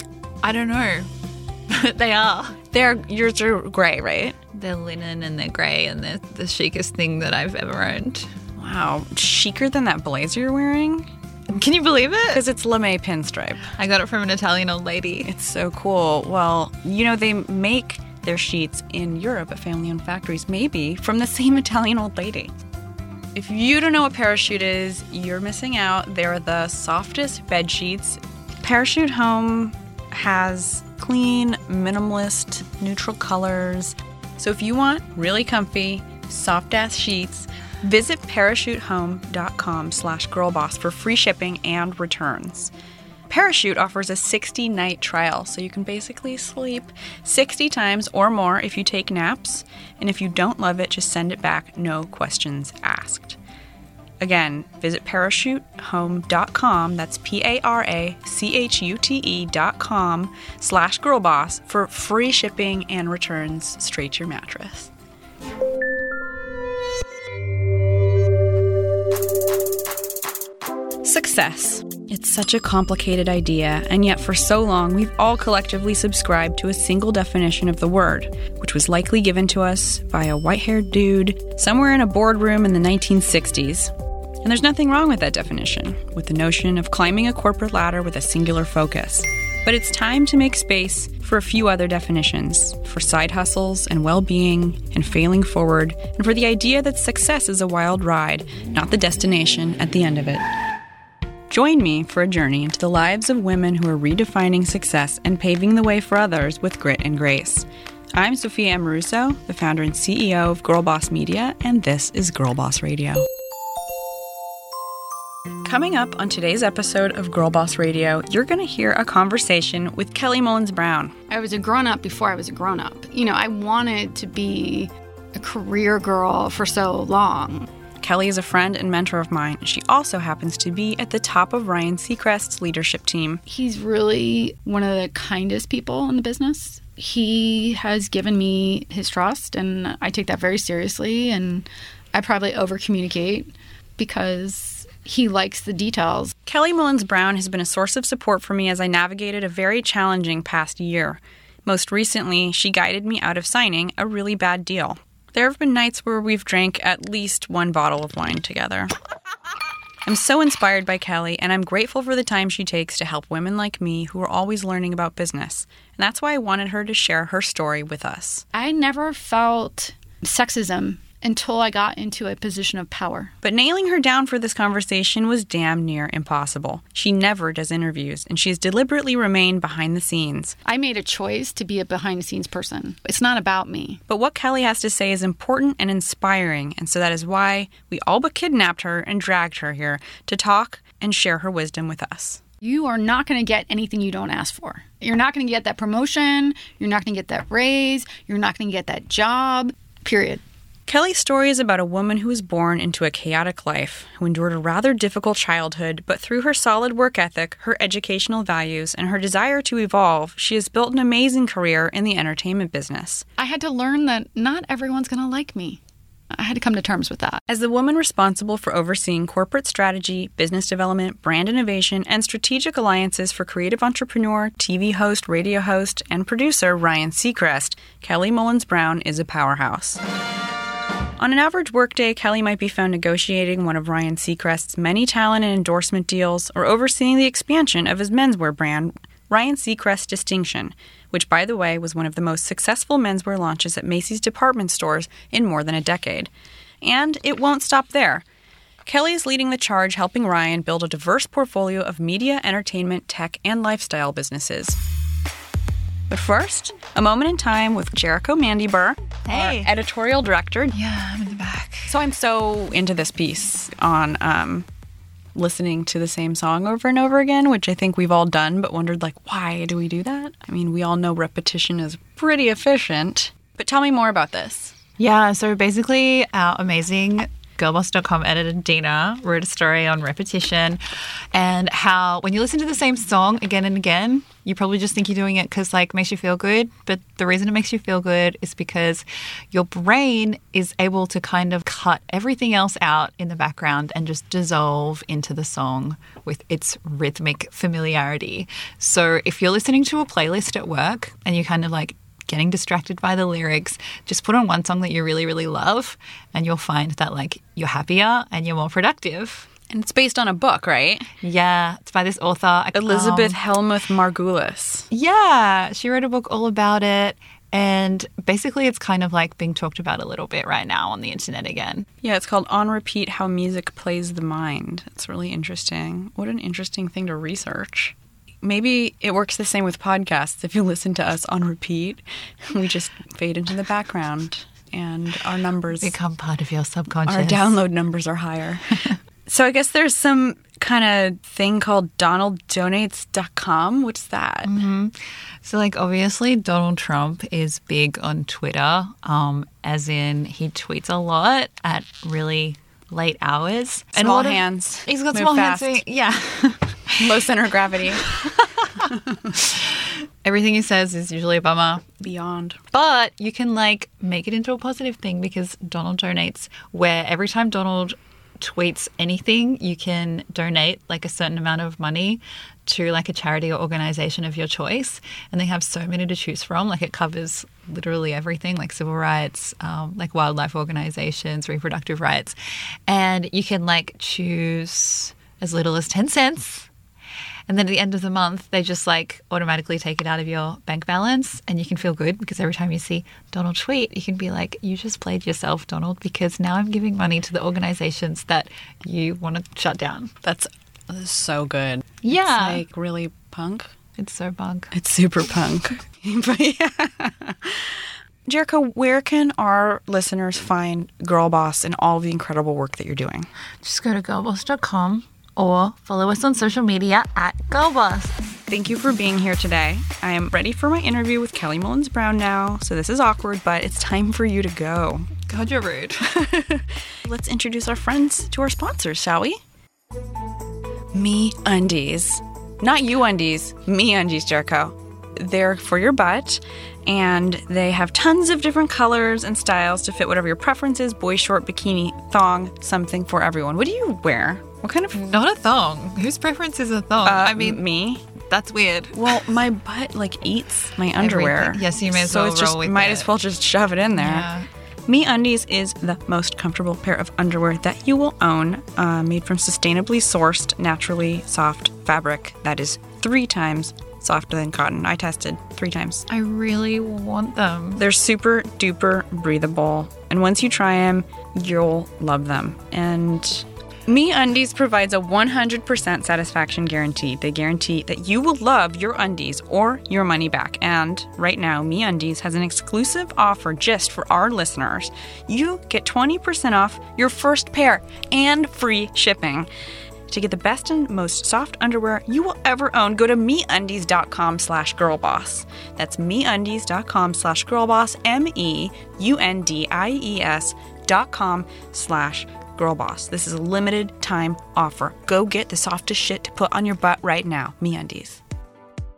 I don't know. But they are. They're yours are gray, right? They're linen and they're grey and they're the chicest thing that I've ever owned. Wow, chicer than that blazer you're wearing? Can you believe it? Because it's lame pinstripe. I got it from an Italian old lady. It's so cool. Well, you know, they make their sheets in Europe at family owned factories, maybe from the same Italian old lady. If you don't know what Parachute is, you're missing out. They're the softest bed sheets. Parachute Home has clean, minimalist, neutral colors. So if you want really comfy, soft ass sheets, visit parachutehome.com slash girlboss for free shipping and returns. Parachute offers a 60 night trial, so you can basically sleep 60 times or more if you take naps. And if you don't love it, just send it back, no questions asked. Again, visit parachutehome.com, that's P A R A C H U T E.com slash girlboss for free shipping and returns straight to your mattress. Success. It's such a complicated idea, and yet for so long we've all collectively subscribed to a single definition of the word, which was likely given to us by a white haired dude somewhere in a boardroom in the 1960s. And there's nothing wrong with that definition, with the notion of climbing a corporate ladder with a singular focus. But it's time to make space for a few other definitions for side hustles and well being and failing forward, and for the idea that success is a wild ride, not the destination at the end of it. Join me for a journey into the lives of women who are redefining success and paving the way for others with grit and grace. I'm Sophia Amoruso, the founder and CEO of Girl Boss Media, and this is Girl Boss Radio. Coming up on today's episode of Girl Boss Radio, you're going to hear a conversation with Kelly Mullins Brown. I was a grown up before I was a grown up. You know, I wanted to be a career girl for so long. Kelly is a friend and mentor of mine. She also happens to be at the top of Ryan Seacrest's leadership team. He's really one of the kindest people in the business. He has given me his trust, and I take that very seriously. And I probably over communicate because he likes the details. Kelly Mullins Brown has been a source of support for me as I navigated a very challenging past year. Most recently, she guided me out of signing a really bad deal. There have been nights where we've drank at least one bottle of wine together. I'm so inspired by Kelly, and I'm grateful for the time she takes to help women like me who are always learning about business. And that's why I wanted her to share her story with us. I never felt sexism until I got into a position of power. But nailing her down for this conversation was damn near impossible. She never does interviews, and she's deliberately remained behind the scenes. I made a choice to be a behind the scenes person. It's not about me. But what Kelly has to say is important and inspiring, and so that is why we all but kidnapped her and dragged her here to talk and share her wisdom with us. You are not going to get anything you don't ask for. You're not going to get that promotion. You're not going to get that raise. You're not going to get that job, period. Kelly's story is about a woman who was born into a chaotic life, who endured a rather difficult childhood, but through her solid work ethic, her educational values, and her desire to evolve, she has built an amazing career in the entertainment business. I had to learn that not everyone's going to like me. I had to come to terms with that. As the woman responsible for overseeing corporate strategy, business development, brand innovation, and strategic alliances for creative entrepreneur, TV host, radio host, and producer Ryan Seacrest, Kelly Mullins Brown is a powerhouse. On an average workday, Kelly might be found negotiating one of Ryan Seacrest's many talent and endorsement deals or overseeing the expansion of his menswear brand, Ryan Seacrest Distinction, which, by the way, was one of the most successful menswear launches at Macy's department stores in more than a decade. And it won't stop there. Kelly is leading the charge helping Ryan build a diverse portfolio of media, entertainment, tech, and lifestyle businesses. But first, a moment in time with Jericho Mandybur, Hey. our editorial director. Yeah, I'm in the back. So I'm so into this piece on um, listening to the same song over and over again, which I think we've all done, but wondered like, why do we do that? I mean, we all know repetition is pretty efficient. But tell me more about this. Yeah, so basically, our amazing girlboss.com editor Dina wrote a story on repetition and how when you listen to the same song again and again, you probably just think you're doing it because like makes you feel good. But the reason it makes you feel good is because your brain is able to kind of cut everything else out in the background and just dissolve into the song with its rhythmic familiarity. So if you're listening to a playlist at work and you kind of like getting distracted by the lyrics, just put on one song that you really, really love, and you'll find that like you're happier and you're more productive. And it's based on a book, right? Yeah, it's by this author, Elizabeth um, Hellmuth Margulis. yeah, she wrote a book all about it. And basically, it's kind of like being talked about a little bit right now on the internet again. Yeah, it's called On Repeat How Music Plays the Mind. It's really interesting. What an interesting thing to research. Maybe it works the same with podcasts. If you listen to us on repeat, we just fade into the background and our numbers, Become part of your subconscious. our download numbers are higher. so I guess there's some kind of thing called donalddonates.com. What's that? So, like, obviously, Donald Trump is big on Twitter, um, as in he tweets a lot at really late hours. Small of- hands. he's got Move small fast. hands. so- yeah. Low center of gravity. Everything he says is usually a bummer. Beyond. But you can like make it into a positive thing because Donald donates where every time Donald tweets anything, you can donate like a certain amount of money to like a charity or organization of your choice. And they have so many to choose from. Like it covers literally everything like civil rights, um, like wildlife organizations, reproductive rights. And you can like choose as little as 10 cents and then at the end of the month, they just like automatically take it out of your bank balance and you can feel good because every time you see Donald tweet, you can be like, you just played yourself, Donald, because now I'm giving money to the organizations that you want to shut down. That's so good. Yeah. It's like really punk. It's so punk. It's super punk. but yeah. Jericho, where can our listeners find Girl Boss and all of the incredible work that you're doing? Just go to girlboss.com or follow us on social media at girlboss. Thank you for being here today. I am ready for my interview with Kelly Mullins Brown now, so this is awkward, but it's time for you to go. God, you're rude. Let's introduce our friends to our sponsors, shall we? Me Undies. Not you undies, me undies, Jericho. They're for your butt, and they have tons of different colors and styles to fit whatever your preference is boy short, bikini, thong, something for everyone. What do you wear? What kind of. Not a thong. Whose preference is a thong? Uh, I mean, me. that's weird. Well, my butt like eats my underwear. Everything. Yes, you may as so well it's just roll with might it. as well just shove it in there. Yeah. Me Undies is the most comfortable pair of underwear that you will own, uh, made from sustainably sourced, naturally soft fabric that is three times softer than cotton. I tested three times. I really want them. They're super duper breathable, and once you try them, you'll love them. And Me Undies provides a 100% satisfaction guarantee. They guarantee that you will love your undies or your money back. And right now, Me Undies has an exclusive offer just for our listeners. You get 20% off your first pair and free shipping. To get the best and most soft underwear you will ever own, go to meundies.com slash girlboss. That's meundies.com slash girlboss, M-E-U-N-D-I-E-S dot com slash girlboss. This is a limited time offer. Go get the softest shit to put on your butt right now. me MeUndies.